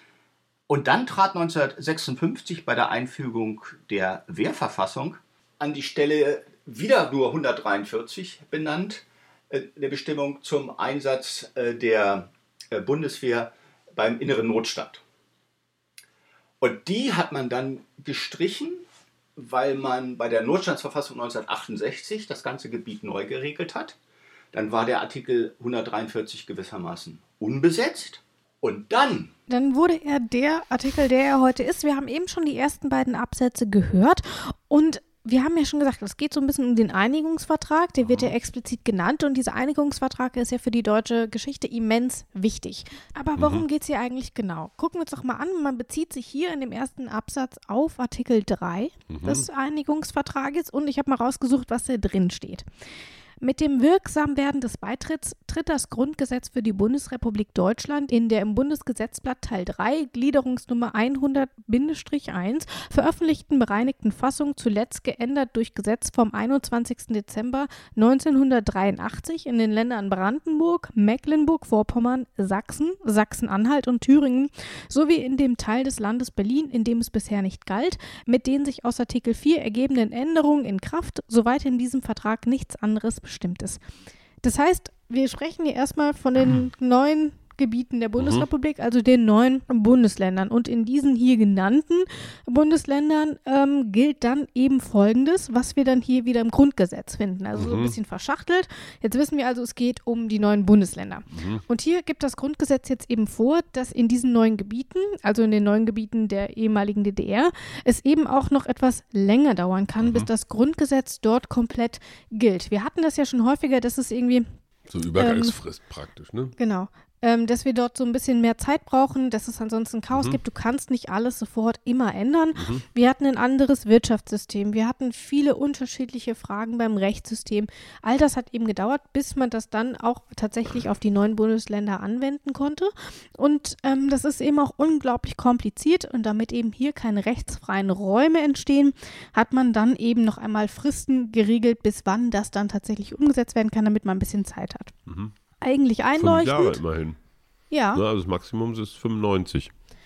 Und dann trat 1956 bei der Einfügung der Wehrverfassung an die Stelle wieder nur 143 benannt, äh, eine Bestimmung zum Einsatz äh, der äh, Bundeswehr beim inneren Notstand. Und die hat man dann gestrichen weil man bei der Notstandsverfassung 1968 das ganze Gebiet neu geregelt hat. Dann war der Artikel 143 gewissermaßen unbesetzt. Und dann. Dann wurde er der Artikel, der er heute ist. Wir haben eben schon die ersten beiden Absätze gehört. Und wir haben ja schon gesagt, es geht so ein bisschen um den Einigungsvertrag, der wird ja explizit genannt und dieser Einigungsvertrag ist ja für die deutsche Geschichte immens wichtig. Aber warum mhm. geht es hier eigentlich genau? Gucken wir uns doch mal an, man bezieht sich hier in dem ersten Absatz auf Artikel 3 mhm. des Einigungsvertrages und ich habe mal rausgesucht, was da drin steht. Mit dem Wirksamwerden des Beitritts tritt das Grundgesetz für die Bundesrepublik Deutschland in der im Bundesgesetzblatt Teil 3 Gliederungsnummer 100-1 veröffentlichten bereinigten Fassung zuletzt geändert durch Gesetz vom 21. Dezember 1983 in den Ländern Brandenburg, Mecklenburg-Vorpommern, Sachsen, Sachsen-Anhalt und Thüringen sowie in dem Teil des Landes Berlin, in dem es bisher nicht galt, mit den sich aus Artikel 4 ergebenden Änderungen in Kraft, soweit in diesem Vertrag nichts anderes Bestimmtes. Das heißt, wir sprechen hier erstmal von den neuen Gebieten der Bundesrepublik, mhm. also den neuen Bundesländern. Und in diesen hier genannten Bundesländern ähm, gilt dann eben Folgendes, was wir dann hier wieder im Grundgesetz finden. Also mhm. so ein mhm. bisschen verschachtelt. Jetzt wissen wir also, es geht um die neuen Bundesländer. Mhm. Und hier gibt das Grundgesetz jetzt eben vor, dass in diesen neuen Gebieten, also in den neuen Gebieten der ehemaligen DDR, es eben auch noch etwas länger dauern kann, bis mhm. das Grundgesetz dort komplett gilt. Wir hatten das ja schon häufiger, dass es irgendwie so Übergangsfrist ähm, praktisch, ne? Genau ähm, dass wir dort so ein bisschen mehr Zeit brauchen, dass es ansonsten Chaos mhm. gibt. Du kannst nicht alles sofort immer ändern. Mhm. Wir hatten ein anderes Wirtschaftssystem. Wir hatten viele unterschiedliche Fragen beim Rechtssystem. All das hat eben gedauert, bis man das dann auch tatsächlich auf die neuen Bundesländer anwenden konnte. Und ähm, das ist eben auch unglaublich kompliziert. Und damit eben hier keine rechtsfreien Räume entstehen, hat man dann eben noch einmal Fristen geregelt, bis wann das dann tatsächlich umgesetzt werden kann, damit man ein bisschen Zeit hat. Mhm eigentlich einleuchtend. Fünf Jahre immerhin. Ja. Na, also das Maximum ist 95.